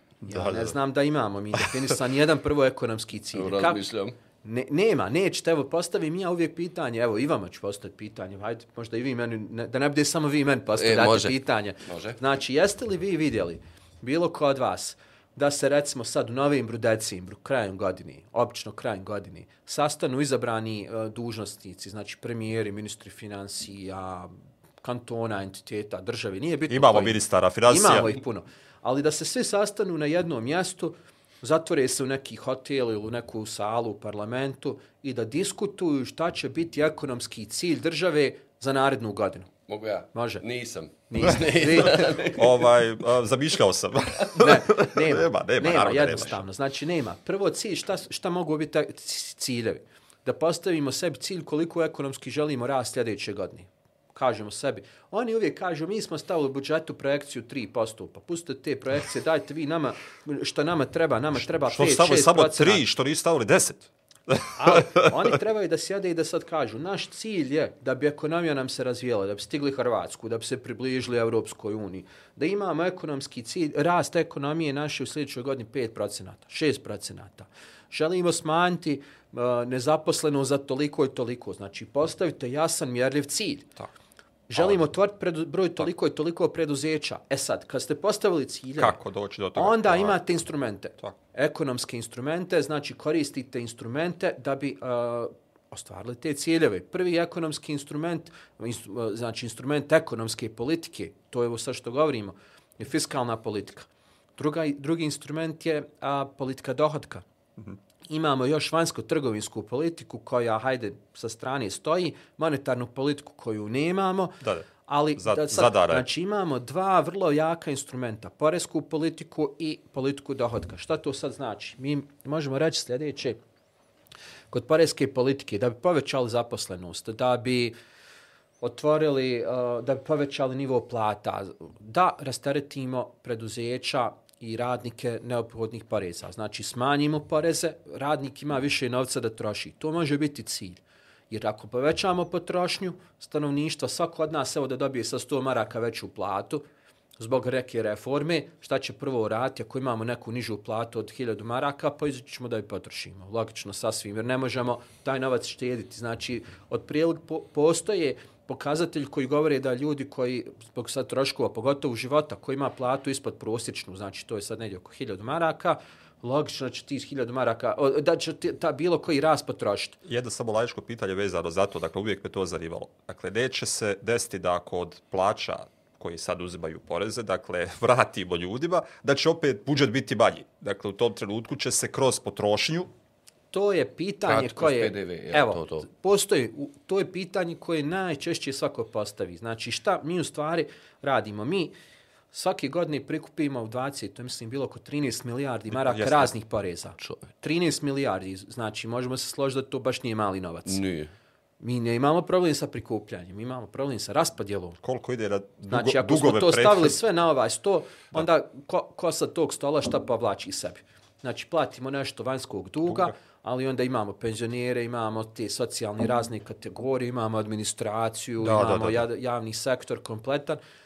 Ja Da, ne da. znam da imamo mi definisan jedan prvo ekonomski cilj. Razmišljam. Ne, nema, nećete, evo, postavim ja uvijek pitanje, evo, i vama ću postaviti pitanje, hajde, možda i vi meni, ne, da ne bude samo vi meni postavljate E, pitanje. Može. Znači, jeste li vi vidjeli, bilo ko od vas, da se recimo sad u novembru, decembru, krajem godine, obično krajem godine, sastanu izabrani uh, dužnostnici, znači premijeri, ministri financija, kantona, entiteta, države, nije bitno Imamo koji. ministara financija. Imamo ih puno. Ali da se svi sastanu na jednom mjestu, zatvore se u neki hotel ili u neku salu u parlamentu i da diskutuju šta će biti ekonomski cilj države za narednu godinu. Mogu ja? Može. Nisam. Niste. Vi- ovaj, a, zamišljao sam. ne, nema, Nema, nema, nema, naravno jednostavno. Znači, nema. Prvo cilj, šta, šta mogu biti ciljevi? Da postavimo sebi cilj koliko ekonomski želimo rast sljedeće godine. Kažemo sebi. Oni uvijek kažu, mi smo stavili u budžetu projekciju 3%, pa pustite te projekcije, dajte vi nama, što nama treba, nama treba 5-6%. Što stavili samo tri, što nisu stavili deset? Ali oni trebaju da sjede i da sad kažu, naš cilj je da bi ekonomija nam se razvijela, da bi stigli Hrvatsku, da bi se približili Evropskoj uniji, da imamo ekonomski cilj, rast ekonomije naše u sljedećoj godini 5%, 6%. Želimo smanjiti uh, za toliko i toliko. Znači, postavite jasan mjerljiv cilj. Tako. Želimo otvoriti predu, broj toliko i toliko preduzeća. E sad, kad ste postavili cilje, Kako doći do toga? onda Pa, imate instrumente. Tako. Ekonomske instrumente, znači koristite instrumente da bi uh, ostvarili te ciljeve. Prvi ekonomski instrument, instru, uh, znači instrument ekonomske politike, to je ovo sad što govorimo, je fiskalna politika. Druga, drugi instrument je a, politika dohodka. Imamo još vanjsko-trgovinsku politiku koja, hajde, sa strane stoji, monetarnu politiku koju nemamo, Da, da. ali Za- da sad, zadara znači imamo dva vrlo jaka instrumenta, poresku politiku i politiku dohodka. Šta to sad znači? Mi možemo reći sljedeće, kod poreske politike, da bi povećali zaposlenost, da bi otvorili, uh, da bi povećali nivo plata, da rasteretimo preduzeća i radnike neophodnih poreza. Znači, smanjimo poreze, radnik ima više novca da troši. To može biti cilj. Jer ako povećamo potrošnju stanovništva, svako od nas evo da dobije sa 100 maraka veću platu, zbog reke reforme, šta će prvo raditi ako imamo neku nižu platu od 1000 maraka, pa ćemo da je potrošimo. Logično, sasvim, jer ne možemo taj novac štediti. Znači, otprilike po, postoje pokazatelj koji govore da ljudi koji, zbog sad troškova, pogotovo života, koji ima platu ispod prosječnu, znači to je sad negdje oko 1000 maraka, logično da će ti 1000 maraka, o, da će ti- ta bilo koji rast potrošiti. Jedno samo laičko pitanje vezano za to, dakle uvijek me to zanimalo. Dakle, neće se desiti da ako od plaća koji sad uzimaju poreze, dakle, vratimo ljudima, da će opet budžet biti manji. Dakle, u tom trenutku će se kroz potrošnju To je pitanje kroz koje... PDV, jel, evo, to, to. postoji, to je pitanje koje najčešće svako postavi. Znači, šta mi u stvari radimo? Mi svake godine prikupimo u 20, to je mislim bilo oko 13 milijardi maraka Jeste. raznih poreza. Čovječ. 13 milijardi, znači možemo se složiti da to baš nije mali novac. Nije. Mi ne imamo problem sa prikupljanjem, mi imamo problem sa raspodjelom. koliko ide na dugo, Znači, ako smo dugove to stavili prethod- sve na ovaj sto, onda ko, ko sa tog stola šta povlači sebi? Znači, platimo nešto vanjskog duga, ali onda imamo penzionere, imamo te socijalne razne kategorije, imamo administraciju, Da, da, imamo da, da. ja- javni sektor kompletan,